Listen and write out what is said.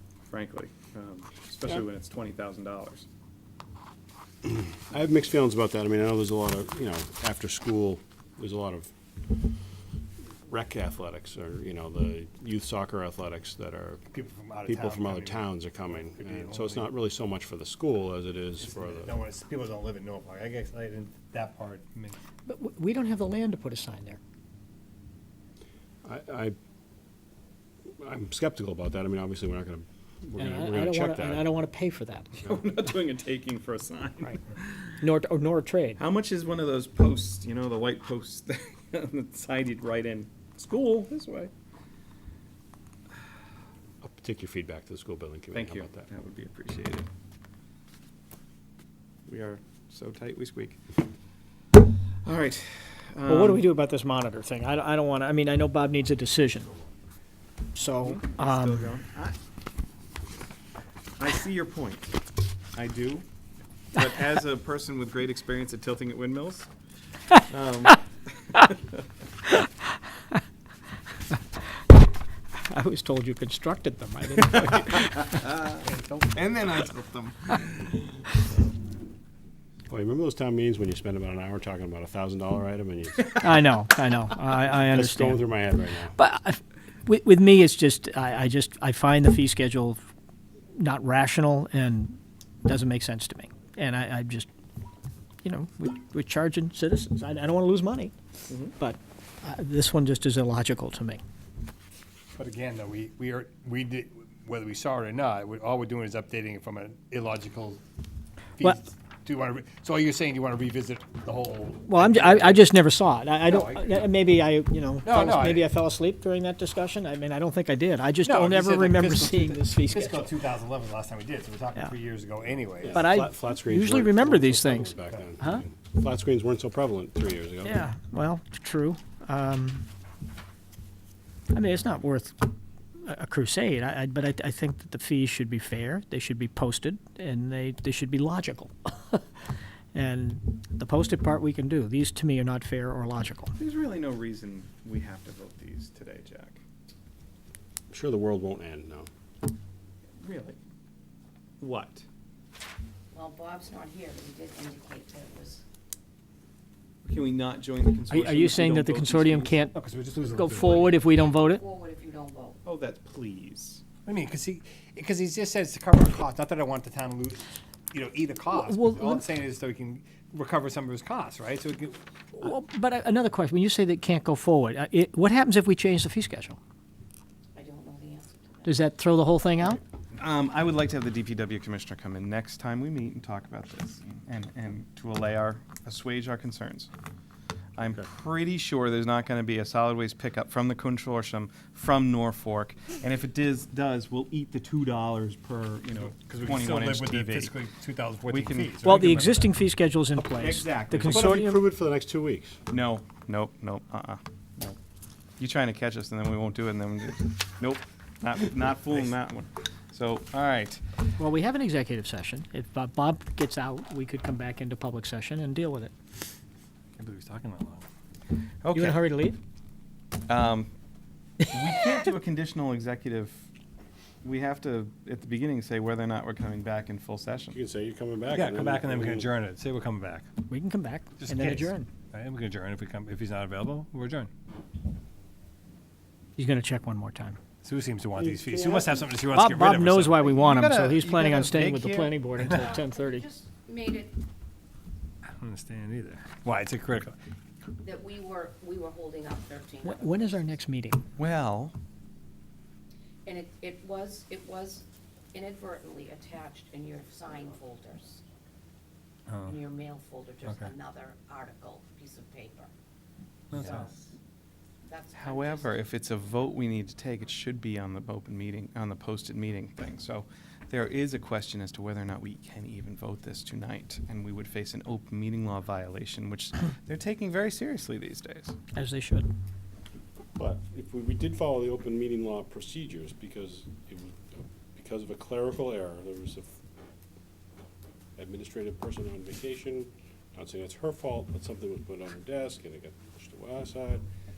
frankly, um, especially when it's twenty thousand dollars. I have mixed feelings about that. I mean, I know there's a lot of, you know, after school, there's a lot of rec athletics or, you know, the youth soccer athletics that are, People from out of people town from other coming. towns are coming. Could be And the so it's only- not really so much for the school as it is It's- for No, the, it's, people don't live in Norfolk, I guess, I didn't, that part, I mean, But w- we don't have the land to put a sign there. I, I, I'm skeptical about that. I mean, obviously, we're not gonna, we're And I- gonna, we're I gonna don't check wanna- And I that. don't want to pay for that, We're not doing a taking for a sign. right? Nor, or nor a trade. How much is one of those posts, you know, the white posts on the side you'd write in, school this way? I'll Take your feedback to the school building committee. Thank How you, about that? that would be appreciated. We are so tight we squeak. All right. Well, what um, do we do about this monitor thing? I, don't- I don't want to, I mean, I know Bob needs a decision. So, Still um, going? I- I see your point. I do. But as a person with great experience at tilting at windmills, um, I was told you constructed them. I didn't know. and then I tilt them. Boy, remember those town meetings when you spend about an hour talking about a thousand dollar item and you, I know, I know. I, I that's going understand. through my head right now. But I- with, with me, it's just, I, I just, I find the fee schedule not rational and doesn't make sense to me. And I, I just, you know, we, we're charging citizens. I, I don't want to lose money. Mm-hmm. But uh, this one just is illogical to me. but again, though, we, we are, we did, whether we saw it or not, we- all we're doing is updating it from an illogical. fee- Well- Do you wanna, re- so you're saying you wanna revisit the whole? Well, I'm, I, I just never saw it. I, I No, don't, I- uh, maybe I, you know, No, fell- no, I- maybe I fell asleep during that discussion. I mean, I don't think I did. I just No, don't you ever said that remember fiscal seeing this fee Fiscal schedule. two thousand eleven, last time we did, so we're talking Yeah. three years ago anyway. But I Flat- flat screens usually weren't- remember weren't so these prevalent things. Back then. Huh? Flat screens weren't so prevalent three years ago. Yeah, well, true. Um, I mean, it's not worth a a crusade, I, I, but I, I think that the fees should be fair. They should be posted, and they, they should be logical. and the posted part we can do. These to me are not fair or logical. There's really no reason we have to vote these today, Jack. I'm sure the world won't end, no. Really? What? Well, Bob's not here, but he did indicate that it was, Can we not join the consortium? Are, you if we saying don't that the vote these consortium fees? can't No, Oh, 'cause we're just losing a go little bit of forward if we don't vote it? forward if you don't vote. Oh, that's please. money. I mean, cause he, cause he just says to cover our costs, not that I want the town to lose, you know, either cost, well, but all I'm let- saying is so we can recover some of his costs, right? So we can, Well, but uh, another question, when you say that can't go forward, uh, it, what happens if we change the fee schedule? I don't know the answer to that. Does that throw the whole thing out? Um, I would like to have the DPW commissioner come in next time we meet and talk about this and, and to allay our, assuage our concerns. I'm pretty sure there's not gonna be a solid waste pickup from the consortium from Norfolk. And if it does, does, we'll eat the two dollars per, you know, Because we can still twenty-one inch live with the TV. fiscal 2014 We can- fees. Well, right? the existing fee schedule is in place. Exactly. The But But if you consortium, prove it for the next two weeks, No, nope, nope, uh-uh, nope. You're trying to catch us and then we won't do it and then, we- nope, not, not fooling that one. So, all right. well, we have an executive session. If Bob- Bob gets out, we could come back into public session and deal with it. can't believe he's talking that long. You in a Okay, hurry to leave? we can't do a conditional executive. We have to, at the beginning, say whether or not we're coming back in full session. you can say you're coming back. Yeah, come back and then we can adjourn it. Say we're coming back. We can come back Just and then in case. adjourn. Right, and we can adjourn if we come, if he's not available, we're adjourned. He's gonna check one more time. Sue seems to want these fees. Sue must have something she wants to Bob, get rid Bob of. or knows something. why we want You him, so gotta- he's you planning on gotta staying with the vacate- planning board until ten thirty. Just made it I don't understand either. Why, it's a critical. that we were, we were holding up thirteen. other When is our things. next meeting? Well, And it, it was, it was inadvertently attached in your sign folders. Oh, In your mail folder, just Okay. another article, piece of paper. That's So, all. that's. I'm however, just- if it's a vote we need to take, it should be on the open meeting, on the posted meeting thing. So there is a question as to whether or not we can even vote this tonight, and we would face an open meeting law violation, which they're taking very seriously these days. As they should. But if we, we did follow the open meeting law procedures because it was, because of a clerical error, there was a f- administrative person on vacation. Not saying that's her fault, but something was put on her desk and it got pushed to our side.